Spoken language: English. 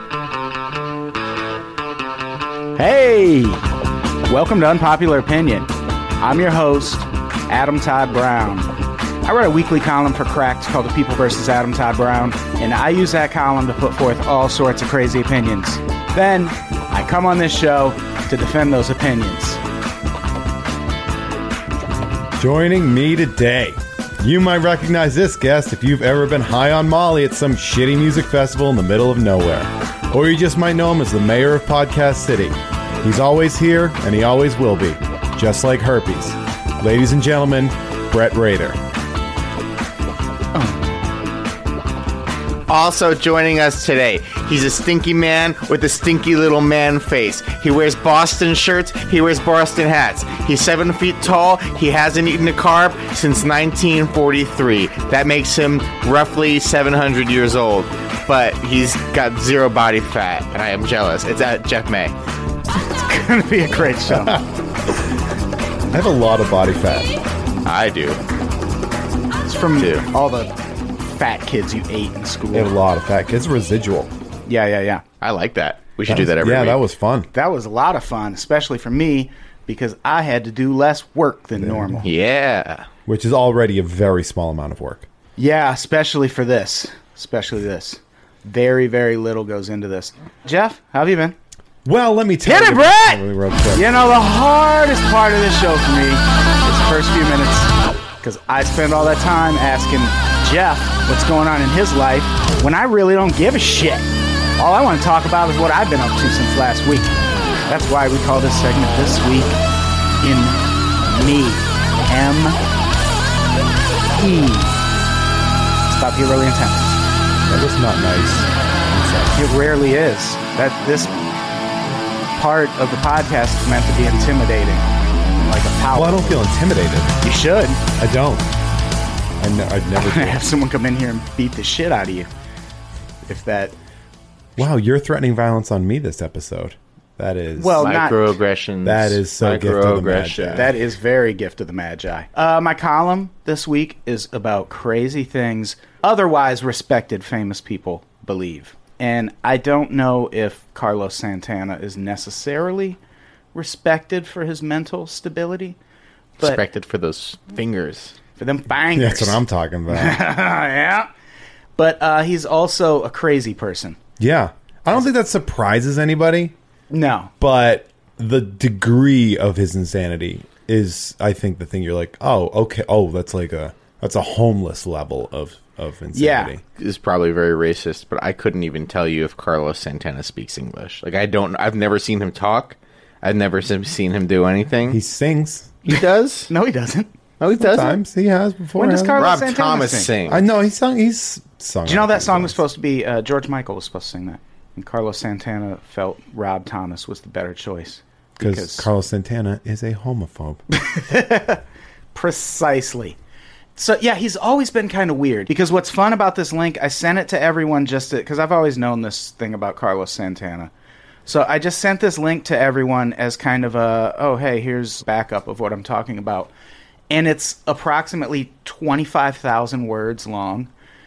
Hey! Welcome to Unpopular Opinion. I'm your host, Adam Todd Brown. I write a weekly column for Cracked called The People vs. Adam Todd Brown, and I use that column to put forth all sorts of crazy opinions. Then, I come on this show to defend those opinions. Joining me today, you might recognize this guest if you've ever been high on Molly at some shitty music festival in the middle of nowhere. Or you just might know him as the mayor of Podcast City. He's always here and he always will be, just like herpes. Ladies and gentlemen, Brett Rader. Also joining us today, he's a stinky man with a stinky little man face. He wears Boston shirts, he wears Boston hats. He's seven feet tall, he hasn't eaten a carb since 1943. That makes him roughly 700 years old, but he's got zero body fat, and I am jealous. It's at Jeff May. It's going to be a great show. I have a lot of body fat. I do. It's from Two. all the fat kids you ate in school. I have a lot of fat. It's residual. Yeah, yeah, yeah. I like that. We should do that every yeah, week. that was fun. That was a lot of fun, especially for me, because I had to do less work than normal. Yeah. Which is already a very small amount of work. Yeah, especially for this. Especially this. Very, very little goes into this. Jeff, how have you been? Well, let me tell Hit you. it, Brett! Really real quick. You know, the hardest part of this show for me is the first few minutes because I spend all that time asking Jeff what's going on in his life when I really don't give a shit. All I want to talk about is what I've been up to since last week. That's why we call this segment This Week in Me. M. E. Stop here really intense. That was not nice. It rarely is. That this part of the podcast is meant to be intimidating, like a power. Well, I don't feel intimidated. you should I don't. I ne- I'd never do have it. someone come in here and beat the shit out of you. If that, Wow, you're threatening violence on me this episode. That is. Well, Oh, not- Microaggressions. That is so gift of the mad Microaggression. guy. that is very gift of the magi. Uh, my column this week is about crazy things otherwise respected famous people believe, and I don't know if Carlos Santana is necessarily respected for his mental stability. But Respected for those fingers. for them bangers. That's what I'm talking about. yeah. But uh, he's also a crazy person. yeah. I don't think that surprises anybody, No. but the degree of his insanity is, I think, the thing you're like, oh, okay, oh, that's like a that's a homeless level of of insanity. is probably very racist, but I couldn't even tell you if Carlos Santana speaks English. Like I don't. I've never seen him talk. I've never se- seen him do anything. He sings. he does. No, Oh, he doesn't. No, he doesn't. Sometimes he has before. When does hasn't he? Carlos Rob Santana Thomas sing? sing. I know he's sung. He's sung. Do you know that song was supposed to be uh, George Michael was supposed to sing that, and Carlos Santana felt Rob Thomas was the better choice because Carlos Santana is a homophobe. Precisely. So yeah, he's always been kind of weird. Because what's fun about this link, I sent it to everyone just because I've always known this thing about Carlos Santana. So I just sent this link to everyone as kind of a oh hey here's backup of what I'm talking about, and it's approximately twenty five thousand words long.